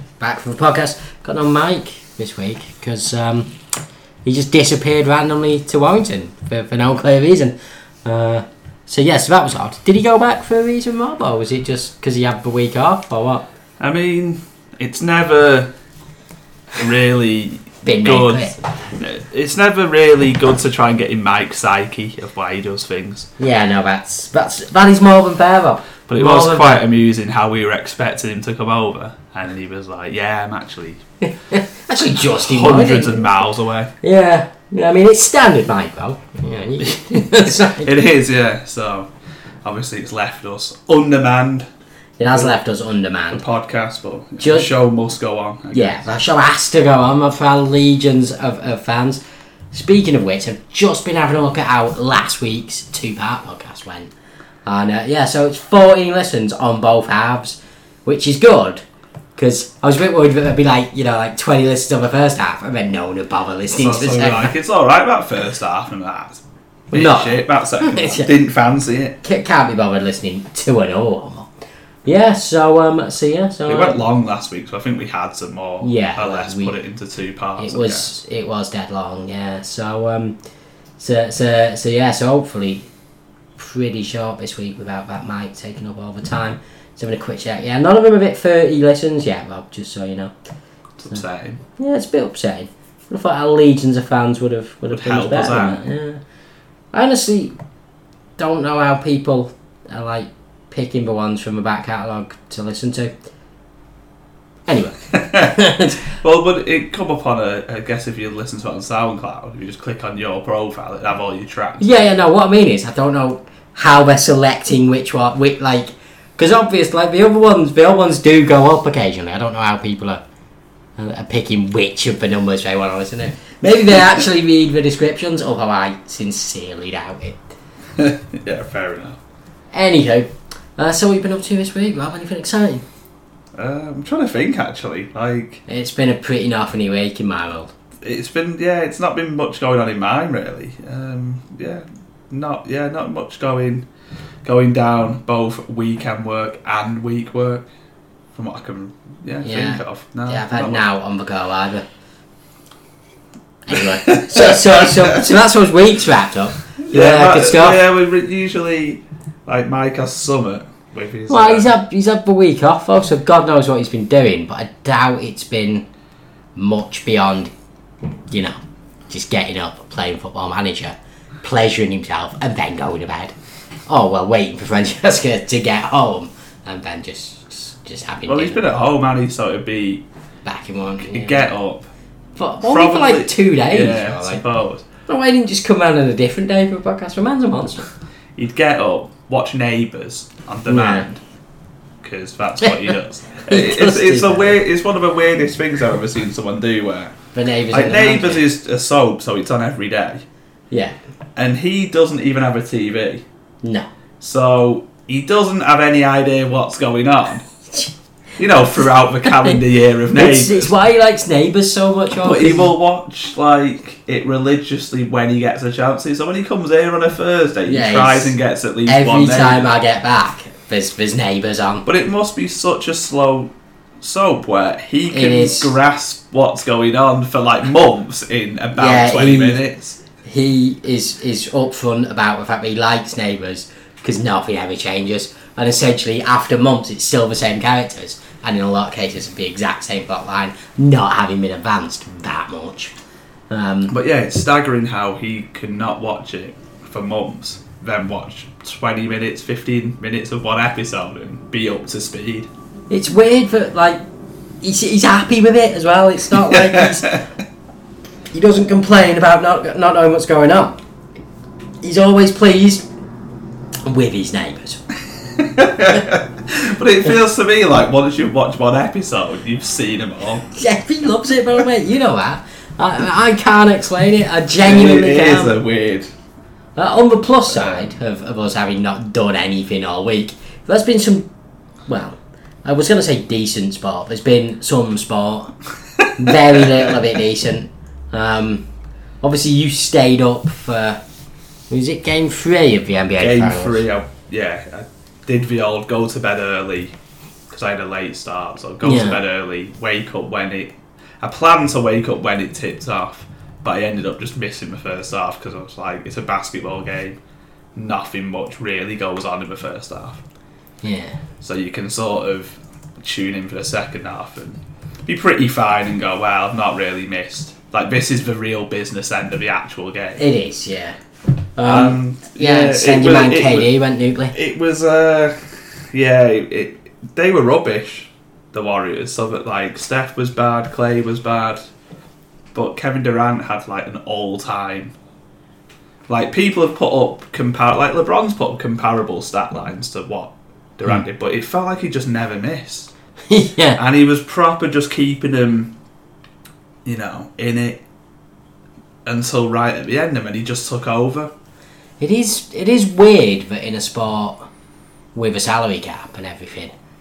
Back for the podcast. Got no Mike this week because um, he just disappeared randomly to Warrington for, for no clear reason. Uh, so, yes, that was odd. Did he go back for a reason, Rob, or was it just because he had the week off, or what? I mean, it's never really Been made good. It's never really good to try and get in Mike's psyche of why he does things. Yeah, no, that's that's that is more than fair, Rob. But it More was than quite fair. amusing how we were expecting him to come over, and he was like, "Yeah, I'm actually Actually, just in hundreds Warrington. of miles away." Yeah, yeah. I mean, it's standard, Mike, though. Yeah, you- it's like- It is, yeah. So obviously, it's left us undermanned it has left us the undermanned. podcast, but the Just- show must go on. I Yeah, that show has to go on for our legions of, of fans. Speaking of which, I've just been having a look at how last week's two part podcast went. And uh, yeah, so it's 14 listens on both halves, which is good. Because I was a bit worried that there'd be like, you know, like 20 listens on the first half, and then no one would bother listening So, to the so second half. like, it's all right that first half, and that's bit No. shit. That second, half. Yeah. didn't fancy it. Ca- Can't be bothered listening to an all. Yeah, so, um, so yeah, so. It uh, went long last week, so I think we had some more. Yeah, or less we- put it into two parts. it I guess. was it was dead long yeah so um so so so yeah so hopefully pretty short this week without that mic taking up all the time so i'm gonna quick check yeah none of them have hit 30 listens yet rob just so you know It's upsetting. yeah it's a bit upsetting i thought our legions of fans would have would have Would done us help better us than out. that, yeah i honestly don't know how people are like picking the ones from the back catalogue to listen to anyway Well, but it come up on a. I guess if you listen to it on SoundCloud, if you just click on your profile, it'd have all your tracks. Yeah, yeah, no. What I mean is, I don't know how they're selecting which one, which like, because obviously, like the other ones, the other ones do go up occasionally. I don't know how people are, are picking which of the numbers they want to listen to. Maybe they actually read the descriptions, although I sincerely doubt it. yeah, fair enough. Anywho, uh, so we've been up to this week. Rob, anything exciting? Uh, I'm trying to think actually. Like It's been a pretty nothing week in my world. it's been, yeah, it's not been much going on in mine really. Um, yeah, not yeah, not much going going down both weekend work and week work from what I can yeah, Yeah. think of. No, yeah, I've Oh, not had much. now on the go either. Anyway, so, so, so, so that's what's week's wrapped up. but- good stuff. Yeah, we re- usually like Mike has summer with his. Well, he's uh, had he's had the week off, though, so God knows what he's been doing. But I doubt it's been much beyond, you know, just getting up, playing football manager, pleasuring himself, and then going to bed. Oh well, waiting for Francesca to get home, and then just just having well, he's been dinner at home, and he's so it'd be back in one. he'd get up. but only for probably- like two days. Yeah, or, I like, suppose no, why didn't you just come round on a different day for a podcast? The man's a monster. he'd get up, watch Neighbours on demand, because that's what he does. He it's does it's do a that. weird. It's one of the weirdest things I've ever seen someone do. Where The neighbours. like in the mountain. Neighbours is a soap, so it's on every day, Yeah. and he doesn't even have a TV. No. So he doesn't have any idea what's going on. You know, throughout the calendar year of It's, neighbours. it's why he likes neighbours so much. But Rob. he will watch like it religiously when he gets a chance. So when he comes here on a Thursday, Yeah, he tries he's- and gets at least Every one time name. I get back, there's there's neighbours on. But it must be such a slow soap where he can is. grasp what's going on for like months in about Yeah, twenty he- minutes. He is is upfront about the fact that he likes neighbours because nothing ever changes, and essentially after months it's still the same characters, and in a lot of cases the exact same plot line, not having been advanced that much. Um, But yeah, it's staggering how he cannot watch it for months, then watch twenty minutes, fifteen minutes of one episode and be up to speed. it's weird that like he's, he's happy with it as well. It's not like he's he doesn't complain about not not knowing what's going on. He's always pleased with his neighbours. But it feels to me like once you've watched one episode, you've seen them all. Yeah, he loves it, by the way. You know that. I, I can't explain it. I It genuinely is can't. a weird Uh, on the plus side of, of us having not done anything all week, there's been some, well, I was going to say decent sport. There's been some sport. Very little of it decent. Um, obviously, you stayed up for, was it game three of the NBA game finals? three. I, yeah, I did the old go to bed early because I had a late start, so I'd go Yeah. to bed early, wake up when it. I planned to wake up when it tipped off, but I ended up just missing the first half because I was like, it's a basketball game. Nothing much really goes on in the first half, Yeah. so you can sort of tune in for the second half and be pretty fine and go, well, I've not really missed. Like this is the real business end of the actual game. It is, yeah. Um, Um, yeah, it send your was- man it was- KD went nuclear. it was uh yeah it, it- they were rubbish the warriors so that like steph was bad clay was bad but kevin durant had like an all-time like people have put up compar like lebron's put up comparable stat lines to what durant did but it felt like he just never missed yeah. and he was proper just keeping him you know in it until right at the end and then he just took over It is it is weird that in a sport with a salary cap and everything,